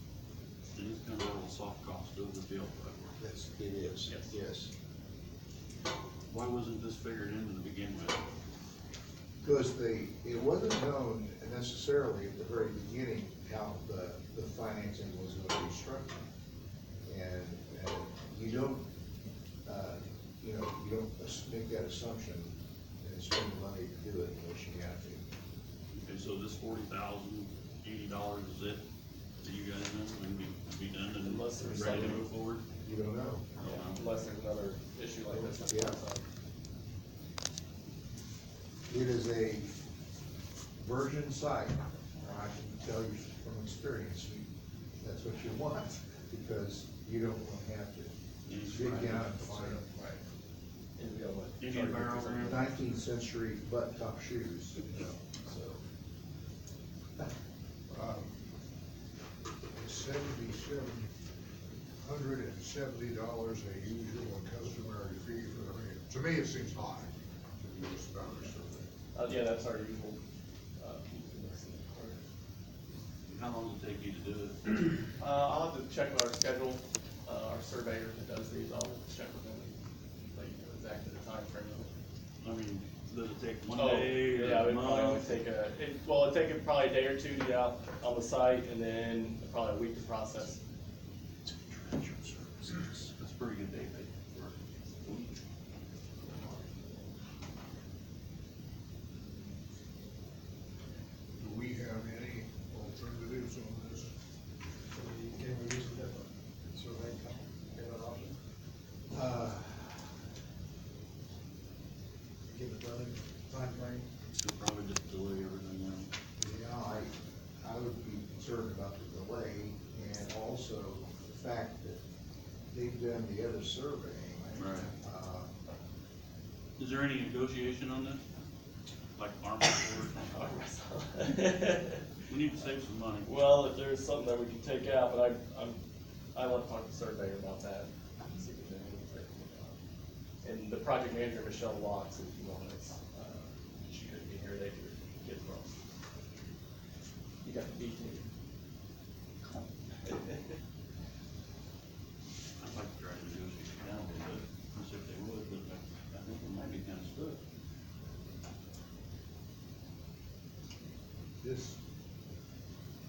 It's kind of a little soft cost of the deal, but That's, it is, Yes. yes. why wasn't this figured in to begin with? Because the, it wasn't known necessarily at the very beginning how the, the financing was gonna be structured. And, and you don't, uh, you know, you don't as- make that assumption and spend the money to do it unless you have to. Okay, so this forty thousand, eighty dollars is it? Do you guys know, when we, be done and Unless there's ready to something- move forward? You don't know. Unless there's another issue like this. that Yeah. pops up. It is a virgin site, and I can tell you from experience, you- that's what you want, because you don't wanna have to Yes, dig right. down and find And we got what? You need a barrel there? nineteenth century butt top shoes, you know, so. um, seventy-seven hundred and seventy dollars a usual and customary fee for the man. To me, it seems high to do this about a survey. Uh, yeah, that's our usual, uh, How long does it take you to do it? uh, I'll have to check with our schedule, uh, our surveyor that does these, I'll check with him, and let you know exactly the timeframe. of it. I mean, does it take one Oh, day, Yeah, a it'd probably only month? take a, it, well, it'd take it probably a day or two to get out on the site, and then probably a week to process. That's a pretty good day, babe. Do we have any alternatives on this? Uh, give it another timeframe. Should probably just delay everything now. you know, I, I would be concerned about the delay and also the fact that they've done the other surveying. Right. Uh, Is there any negotiation on this? Like armor or We need to save some money. Well, if there's something that we can take out, but I, I'm, I want to talk to the surveyor about that. see if there's anything we can take out. And the project manager, Michelle Watts, if you want us, uh, she couldn't be here, they could get from. You got the beat me. I'd like to try to negotiate down a little bit, and see if uh, they would, but I- I think it might be kind of split. This